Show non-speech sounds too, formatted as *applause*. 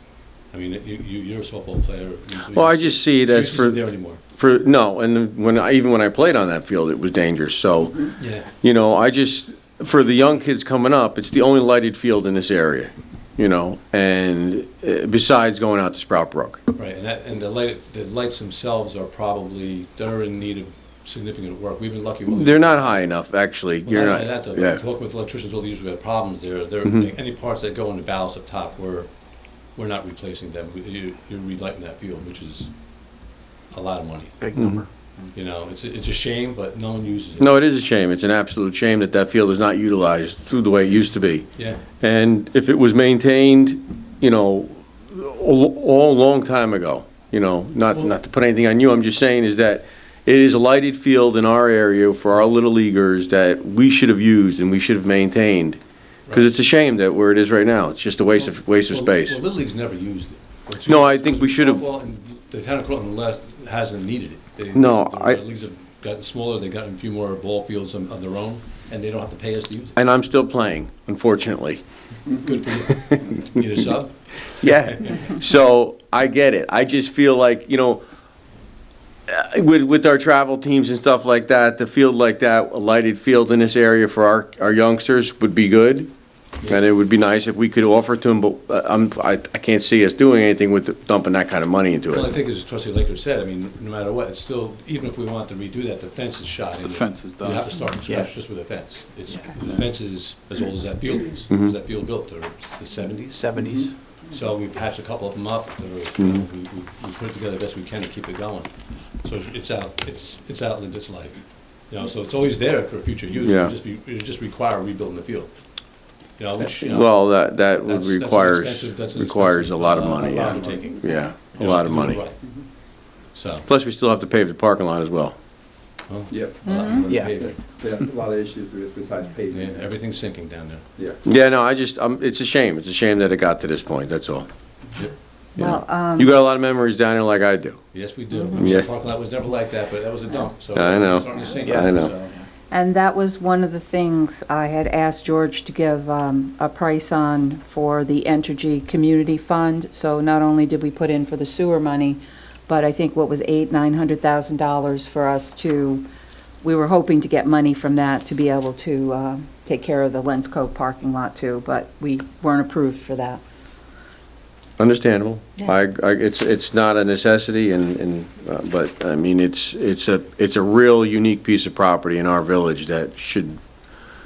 I mean, you, you- you're a softball player. you- Well, I you- just see it you as just for, isn't there anymore. for, no, and when, I even when I played on that field, it was dangerous, so, Yeah, you know, I just, for the young kids coming up, it's the only lighted field in this area, you know, and uh, besides going out to Sprout Brook. right, and that, and the light, the lights themselves are probably, they're in need of significant work. We've been lucky. with- They're not high enough, actually, Well, you're only that, not, though, yeah, Mm-hmm. Talking with electricians, all these have problems there. There, any parts that go in the valves up top, we're, we're not replacing them. We- You, you're relighting that field, which is a lot of money. Mm-hmm. Big number. You know, it's, a- it's a shame, but no one uses it. no, it is a shame, it's an absolute shame that that field is not utilized through the way it used to be. Yeah, And if it was maintained, you know, all, all long time ago, you know, not, not to put anything on you, I'm just saying is that it is a lighted field in our area for our little leaguers that we should have used and we should have maintained. Because it's a shame that where it is right now, it's just a waste of, waste of Well, space. Well, Little League's never used it. It's No, used- I think it's we should have- football, and The town of Croton less hasn't needed it. They- No, the I- Leagues have gotten smaller, they've gotten a few more ball fields of of their own, and they don't have to pay us to use And I'm still playing, unfortunately. it. Good *laughs* for you. Need a sub? Yeah. So I get it. I just feel like, you know, uh, with, with our travel teams and stuff like that, the field like that, a lighted field in this area for our, our youngsters would be good. And it would be nice if we could offer to them, but uh, I'm, I, I can't see us doing anything with dumping that kind of money into Well, I it. think as trustee Laker said, I mean, no matter what, it's still, even if we want to redo that, the fence is shot in. The fence is done. You have to start from Yeah. scratch just with a fence. It's, the fence is as old as that field is. Mm-hmm. Was that field built, or it's the seventies? Seventies. So we patched a couple of them up, that are- we, we, we put it together best we can to keep it going. So it's- it's out, it's, it's outlived its life, you know, so it's always there for future use, Yeah. it just be, it just require rebuilding the field. You know, which, you know. Well, that, that would that's- that's an requires, expensive- that's an requires a expensive, lot of uh, money, yeah. undertaking, Yeah, a you know, lot to of do it money. right. So. Plus, we still have to pave the parking lot as well. well, Yep. a Mm-hmm. lot more to Yeah. pay there. There are a lot of issues with besides Yeah, paving. everything's sinking down there. Yeah. Yeah, no, I just, um, it's a shame. It's a shame that it got to this point, that's all. You know. Well, um, You got a lot of memories down here like I do. Yes, we do. Mm-hmm. Yes. The Parking lot was never like that, but that was a dump, so. I know. it's starting to sink, I know. so- and that was one of the things I had asked George to give um, a price on for the Entergy Community Fund. So not only did we put in for the sewer money, but I think what was eight, nine hundred thousand dollars for us to, we were hoping to get money from that to be able to uh, take care of the Lenz Cove parking lot too, but we weren't approved for that. Understandable. Yeah. I, I, it's, it's not a necessity and, and, uh, but, I mean, it's, it's a, it's a real unique piece of property in our village that should,